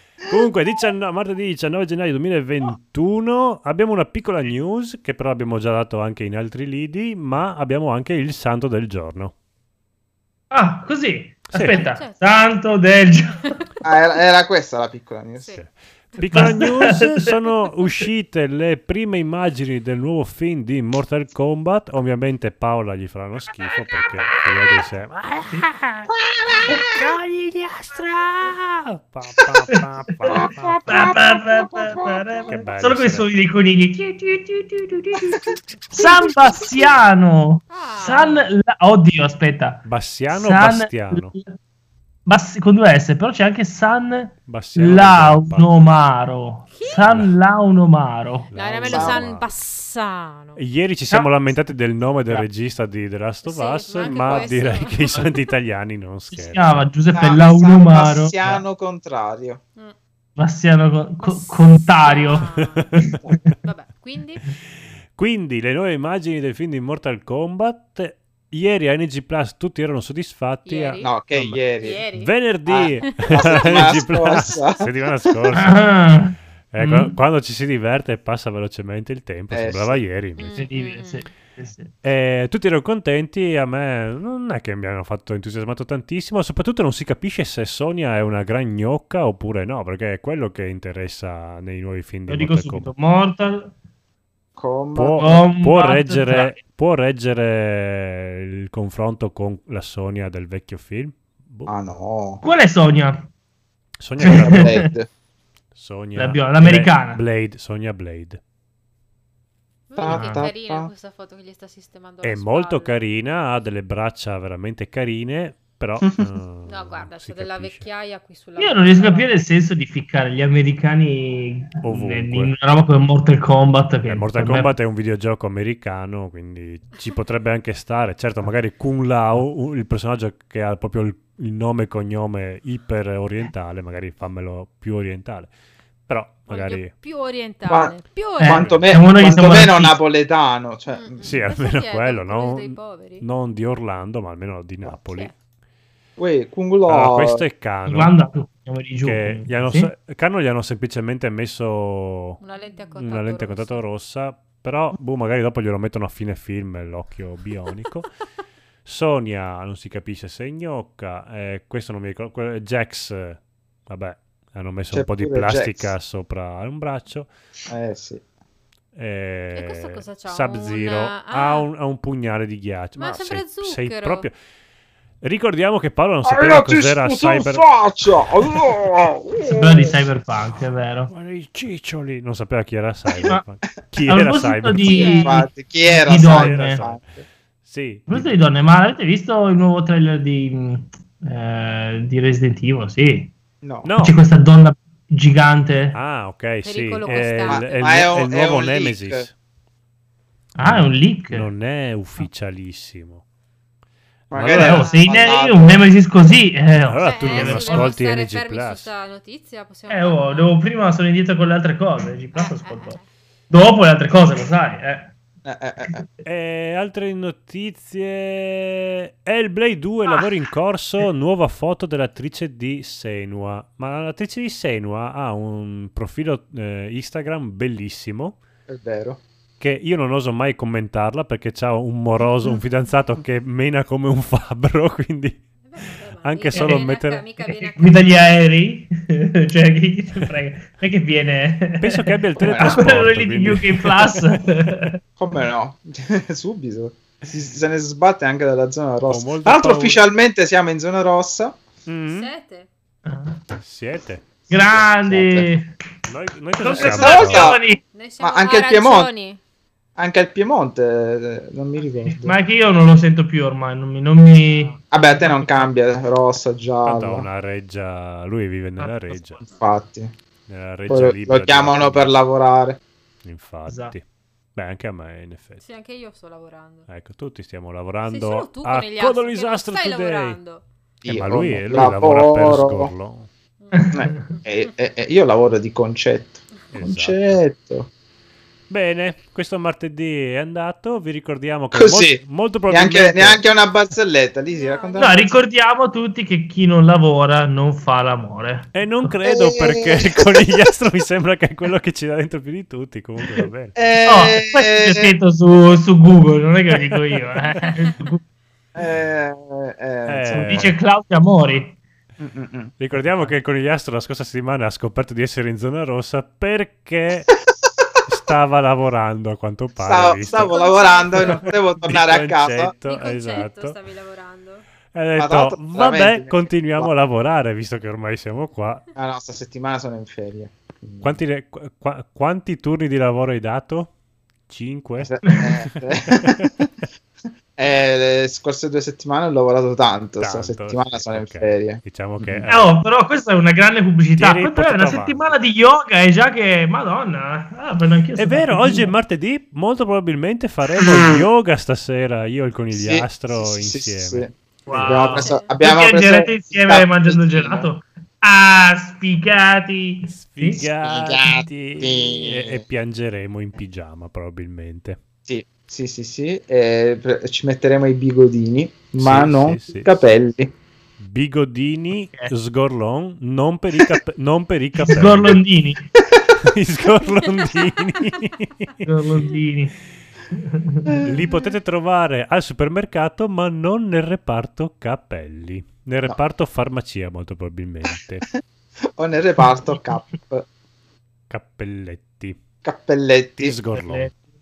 Comunque, 19 martedì 19 gennaio 2021 abbiamo una piccola news che però abbiamo già dato anche in altri lidi, ma abbiamo anche il santo del giorno. Ah, così. Sì. Aspetta, Certo. tanto del gio- Ah, era, era questa la piccola news. Sì. Piccola Basta. news, sono uscite le prime immagini del nuovo film di Mortal Kombat, ovviamente Paola gli farà uno schifo perché figurati di sé. Conigliastro! Pa, pa, pa, pa, pa. Pa, pa, pa, pa, pa, pa, Che bello Solo con i essere- suoni dei conigli. San Bassiano. Ah. San... La- Oddio, aspetta. Bassiano o San- Bastiano? Bassi- con due S, però c'è anche San Bassiano Zappa. Launomaro. Chi? San Launomaro. No, era meglio Laura. San Bassano. Ieri ci siamo No. lamentati del nome del No. regista di The Last of Sì, Us, ma anche ma questo. direi che i santi italiani non Si scherzano. chiama Giuseppe Ah, San Launomaro. Bassiano contrario. Mm. Bassiano Co- Co- Contario. Bassano. Vabbè, quindi Quindi le nuove immagini del film di Mortal Kombat. Ieri a NG Plus tutti erano soddisfatti. Ieri? No, che Vabbè. ieri. ieri. Venerdì Ah, la settimana NG Plus, scorsa. settimana scorsa. Ah, Ecco, Mm. Quando ci si diverte passa velocemente il tempo. Eh, sembrava sì. ieri. Mm. invece. incredibile, sì, sì, sì. Eh, tutti erano contenti, a me non è che mi hanno fatto entusiasmato tantissimo, soprattutto non si capisce se Sonia è una gran gnocca oppure no, perché è quello che interessa nei nuovi film di Lo dico Mortal subito. Kombat. Mortal Combo. Può, Kombat può reggere, tre. può reggere il confronto con la Sonia del vecchio film? Boh. Ah no. Qual è Sonia? Sonia, era- Vabbè. Red. Sonia La bio- l'americana. Blade, Sonia Blade. Guarda Mm, che Ah. carina questa foto che gli sta sistemando È alle molto spalle. carina, ha delle braccia veramente carine, però... eh, no, No, guarda, c'è della vecchiaia qui sulla Io non riesco a capire il senso di ficcare gli americani Ovunque. in in una roba come Mortal Kombat. Che Eh, Mortal per me- Kombat è un videogioco americano, quindi ci potrebbe anche stare. Ah. Certo, magari Kung Lao, u- il personaggio che ha proprio il, il nome e cognome iper orientale, magari fammelo più orientale. Però Voglio magari più orientale, Ma- più Eh, orientale. Quanto, me- siamo noi che quantomeno siamo napoletano. Cioè, Mm, mm. Sì, Questo almeno chi è? quello, Don Cruise no? dei poveri? non di Orlando, ma almeno di Napoli. Chi è? uè, Kung Lao. Allora, Ah, questo è Cano. Guarda tu, andiamo di giù. Che gli hanno, Sì? Cano gli hanno semplicemente messo Una lente a contatto una lente a contatto rossa, però boh, magari dopo glielo mettono a fine film l'occhio bionico. Sonia non si capisce se è gnocca, eh, questo non mi ricordo, que- Jax, eh, vabbè, hanno messo C'è un po' di pure Jax. plastica sopra un braccio. Eh sì. eh, E questo cosa c'ha? Sub-Zero Una- ha, ah. un, ha un pugnale di ghiaccio. Ma è sempre sei, sei zucchero. proprio... Ricordiamo che Paolo non sapeva Allora ti cos'era sputo in Cyber... faccia. Allora. Sembra di Cyberpunk, è vero. Ma i ciccioli! Non sapeva chi era Cyberpunk. chi a era proposito Cyberpunk? di- Infatti, chi era Di sai, donne. infatti? Sì. A proposito di donne, ma avete visto il nuovo trailer di, mh, eh, di Resident Evil? Sì. No. No. C'è questa donna gigante. Ah, Ah, ok, sì. È, Pericolo il- costante. è il, Ma è un- è il è nuovo un leak. Nemesis. Ah, è un leak. Non è ufficialissimo. Magari Allora, Eh, oh, era se in sballato. un Nemesis così... Eh, oh. Allora tu eh, non se ascolti vogliamo NG+. stare fermi su sta notizia, possiamo Eh, oh, farlo. devo prima sono indietro con le altre cose. G Plus ascolto. Eh, eh, Dopo le altre cose, lo sai. Eh. Eh, eh, eh, eh. E altre notizie. Hellblade 2, Ah. lavoro in corso, nuova foto dell'attrice di Senua. Ma l'attrice di Senua ha un profilo eh, Instagram bellissimo. È vero. che io non oso mai commentarla perché c'ha un moroso, un fidanzato che mena come un fabbro, quindi eh. Vabbè, ma Anche mica solo viene a mettere- ca- mica viene a ca- Guida gli aerei. cioè, chi chi te frega? Non è che viene... penso che abbia il Come teletrasporto. Quello lì di quindi- UK Plus. Come no? Subito. Si- se ne sbatte anche dalla zona rossa. molta Tra l'altro, paura. ufficialmente siamo in zona rossa. Mm? Sete? Siete. Grandi. Noi, noi Sono cosa Questa siamo? volta- sensazioni. Noi siamo anche il arancioni. Anche al Piemonte, eh, non mi ricordo. Ma anche io non lo sento più ormai, non mi... Non mi... Vabbè, a te non cambia, rossa, Tanto ha gialla. una reggia, lui Ah, vive nella reggia, Infatti, nella Poi reggia lo, libera. lo chiamano per lavorare. Infatti. Esatto. Beh, anche a me in effetti. Sì, anche io sto lavorando. Ecco, tutti stiamo Sei lavorando solo tu a con gli Codolo astri che non Disastro stai Today. lavorando. Eh, Io ma lui, lui lavora lavoro. per sgorlo. Eh, eh, eh, eh, io lavoro di concetto. Esatto. Concetto. Bene, questo martedì è andato. Vi ricordiamo che Così. mol- molto probabilmente Neanche, neanche una barzelletta, lì si No, racconta. No, ricordiamo a tutti che chi non lavora non fa l'amore. E non credo Eh. perché il conigliastro mi sembra che è quello che ci dà dentro più di tutti. Comunque va bene. Eh, No, Oh, questo c'è scritto su, su Google, non è che lo dico io. eh. Su Google. eh, eh, Eh. insomma. Dice Claudia Mori. Mm, mm, mm. Ricordiamo che il conigliastro la scorsa settimana ha scoperto di essere in zona rossa perché stava lavorando a quanto pare. Stavo, visto? stavo lavorando e non potevo tornare a Di casa. concetto, Di concetto Esatto. stavi lavorando. E ha Ma tra detto, l'altro, vabbè, veramente- continuiamo a Ma- lavorare visto che ormai siamo qua. Ah no, sta settimana sono in ferie. Quindi- Quanti, ne- qu- qua- quanti turni di lavoro hai dato? 5? Eh, eh, eh, le scorse due settimane ho lavorato tanto, sta settimana sono in ferie. Diciamo che... Mm. eh, Oh, però questa è una grande pubblicità. Ieri Quanto è? portato Una avanti. settimana di yoga e già che... Madonna. Ah, prendo anch'io È sta vero, oggi è mattina. martedì, molto probabilmente faremo yoga stasera, io e il conigliastro Mm. Sì, sì, sì, insieme. sì, sì. Wow. Abbiamo preso, Perché abbiamo Perché preso- girate insieme da- mangiando il gelato? Ah, sfigati. Sfigati! Sfigati. E, e piangeremo in pigiama probabilmente. Sì, sì, sì, sì, eh, pre- ci metteremo i bigodini, ma Sì, non sì, sì, i capelli. Bigodini, Ok. sgorlon, non per i, cap- non per i capelli. Sgorlondini. I sgorlondini. Sgorlondini. Li potete trovare al supermercato, ma non nel reparto capelli. Nel No. reparto farmacia, molto probabilmente. o nel reparto cap- Cappelletti. Ti cappelletti. sgorlon.